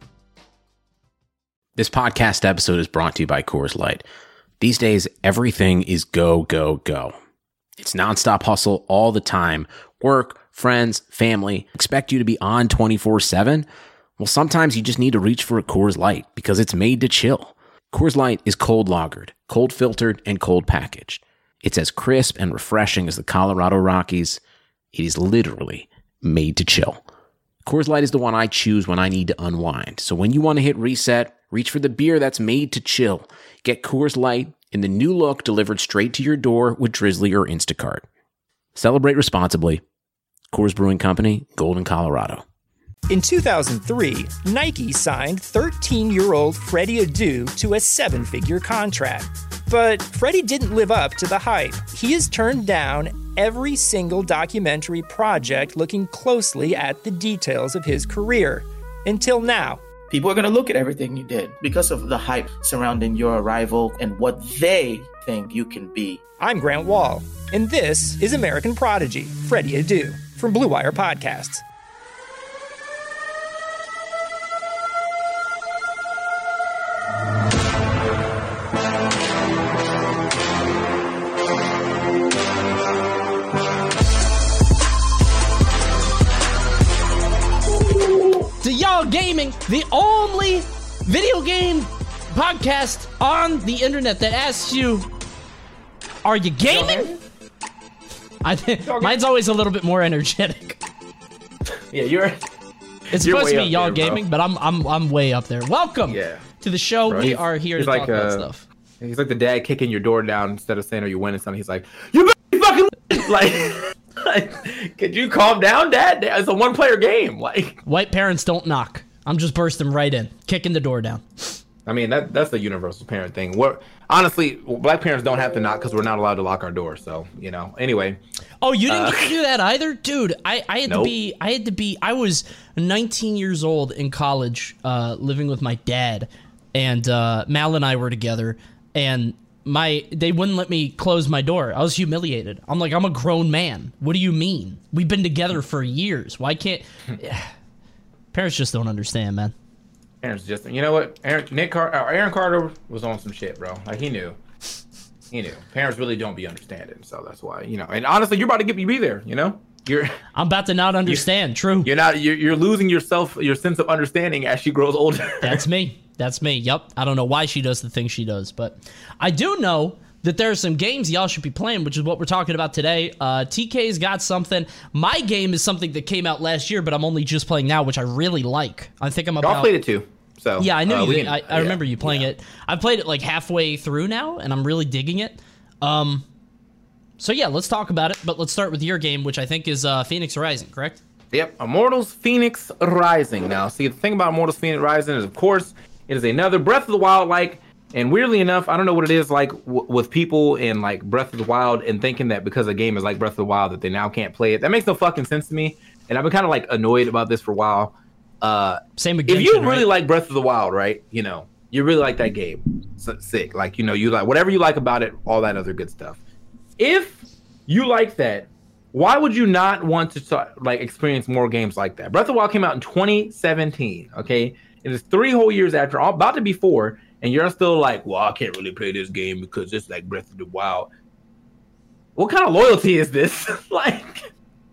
This podcast episode is brought to you by Coors Light. These days, everything is go, go, go. It's nonstop hustle all the time. Work, friends, family expect you to be on 24 7. Well, sometimes you just need to reach for a Coors Light because it's made to chill. Coors Light is cold lagered, cold filtered, and cold packaged. It's as crisp and refreshing as the Colorado Rockies. It is literally made to chill. Coors Light is the one I choose when I need to unwind. So when you want to hit reset, reach for the beer that's made to chill. Get Coors Light in the new look delivered straight to your door with Drizly or Instacart. Celebrate responsibly. Coors Brewing Company, Golden, Colorado. In 2003, Nike signed 13 year old Freddy Adu to a seven figure contract. But Freddy didn't live up to the hype. He has turned down every single documentary project looking closely at the details of his career. Until now. People are going to look at everything you did because of the hype surrounding your arrival and what they think you can be. I'm Grant Wahl, and this is American Prodigy, Freddy Adu, from Blue Wire Podcasts. To Y'all Gaming, the only video game podcast on the internet that asks you, "Are you gaming?" I think mine's always a little bit more energetic. Yeah, you're. It's You're supposed to be Y'all there, bro. Gaming, but I'm I'm I'm way up there. Welcome Yeah. To the show. Bro, we are here to he's talk like, about uh, stuff. He's like the dad kicking your door down instead of saying, "Are you winning something?" He's like, "You better fucking like, like, could you calm down, Dad? It's a one-player game. Like, White parents don't knock. I'm just bursting right in, kicking the door down. I mean, that that's the universal parent thing. What honestly, black parents don't have to knock because we're not allowed to lock our doors. So you know. Anyway, Oh, you didn't get to do that either, dude. I, I had to be I had to be I was 19 years old in college, uh, living with my dad, and uh, Mal and I were together, and my they wouldn't let me close my door. I was humiliated. I'm like, I'm a grown man. What do you mean? We've been together for years. Why can't? Parents just don't understand, man. parents just you know what? Aaron, Nick Car- Aaron Carter was on some shit, bro. Like he knew. He knew. Parents really don't be understanding, so that's why you know. And honestly, you're about to get me be there. You know, you're I'm about to not understand. True. you're not you're, you're losing yourself your sense of understanding as she grows older. That's me. That's me. Yep. I don't know why she does the things she does, but I do know that there are some games y'all should be playing, which is what we're talking about today. Uh, TK's got something. My game is something that came out last year, but I'm only just playing now, which I really like. I think I'm Y'all played it too. So Yeah, I knew uh, you can- I, I yeah, remember you playing yeah. it. I've played it like halfway through now, and I'm really digging it. Um, so yeah, let's talk about it. But let's start with your game, which I think is uh, Fenyx Rising, correct? Yep, Immortals Fenyx Rising. Now, see, the thing about Immortals Fenyx Rising is, of course, it is another Breath of the Wild like. And weirdly enough, I don't know what it is like w- with people in like Breath of the Wild and thinking that because a game is like Breath of the Wild that they now can't play it. That makes no fucking sense to me. And I've been kind of like annoyed about this for a while. Uh, Same with if you really right? like Breath of the Wild, right? You know, you really like that game. Sick. Like, you know, you like whatever you like about it, all that other good stuff. If you like that, why would you not want to like experience more games like that? Breath of the Wild came out in 2017. Okay, it is three whole years after, about to be four, and you're still like, well, I can't really play this game because it's like Breath of the Wild. what kind of loyalty is this? like,